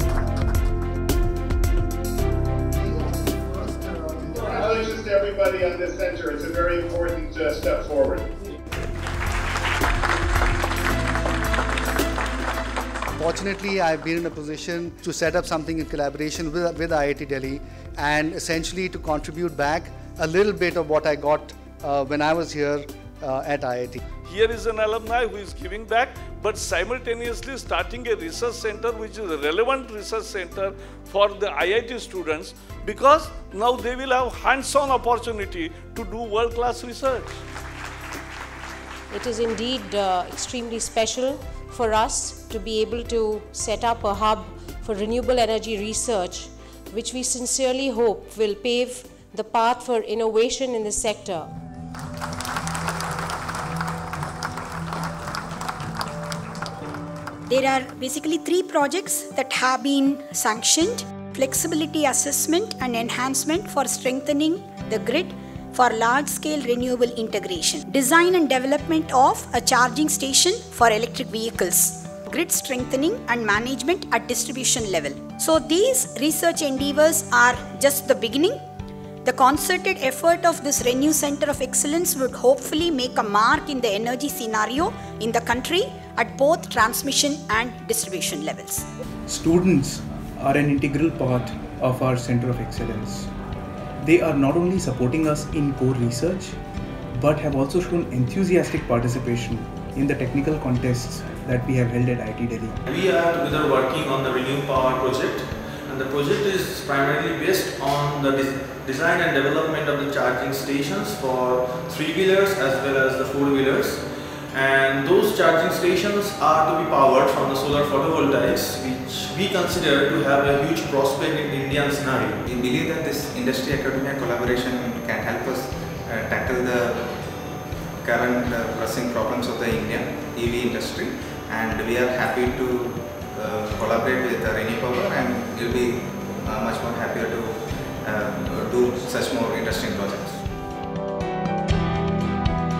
Everybody on this center. It's a very important uh, step forward. Fortunately, I've been in a position to set up something in collaboration with, with IIT Delhi and essentially to contribute back a little bit of what I got uh, when I was here uh, at IIT. Here is an alumni who is giving back, but simultaneously starting a research center which is a relevant research center for the IIT students because now they will have hands-on opportunity to do world-class research. It is indeed uh, extremely special for us to be able to set up a hub for renewable energy research, which we sincerely hope will pave the path for innovation in the sector. There are basically three projects that have been sanctioned flexibility assessment and enhancement for strengthening the grid for large scale renewable integration, design and development of a charging station for electric vehicles, grid strengthening and management at distribution level. So, these research endeavors are just the beginning. The concerted effort of this Renew Center of Excellence would hopefully make a mark in the energy scenario in the country at both transmission and distribution levels. Students are an integral part of our Center of Excellence. They are not only supporting us in core research, but have also shown enthusiastic participation in the technical contests that we have held at IIT Delhi. We are together working on the Renew Power project, and the project is primarily based on the des- design and development of the charging stations for three wheelers as well as the four wheelers. And those charging stations are to be powered from the solar photovoltaics, which we consider to have a huge prospect in Indian scenario. We believe that this industry academia collaboration can help us uh, tackle the current uh, pressing problems of the Indian EV industry and we are happy to uh, collaborate with uh, Power and we'll be uh, much more happier to uh, do such more interesting projects.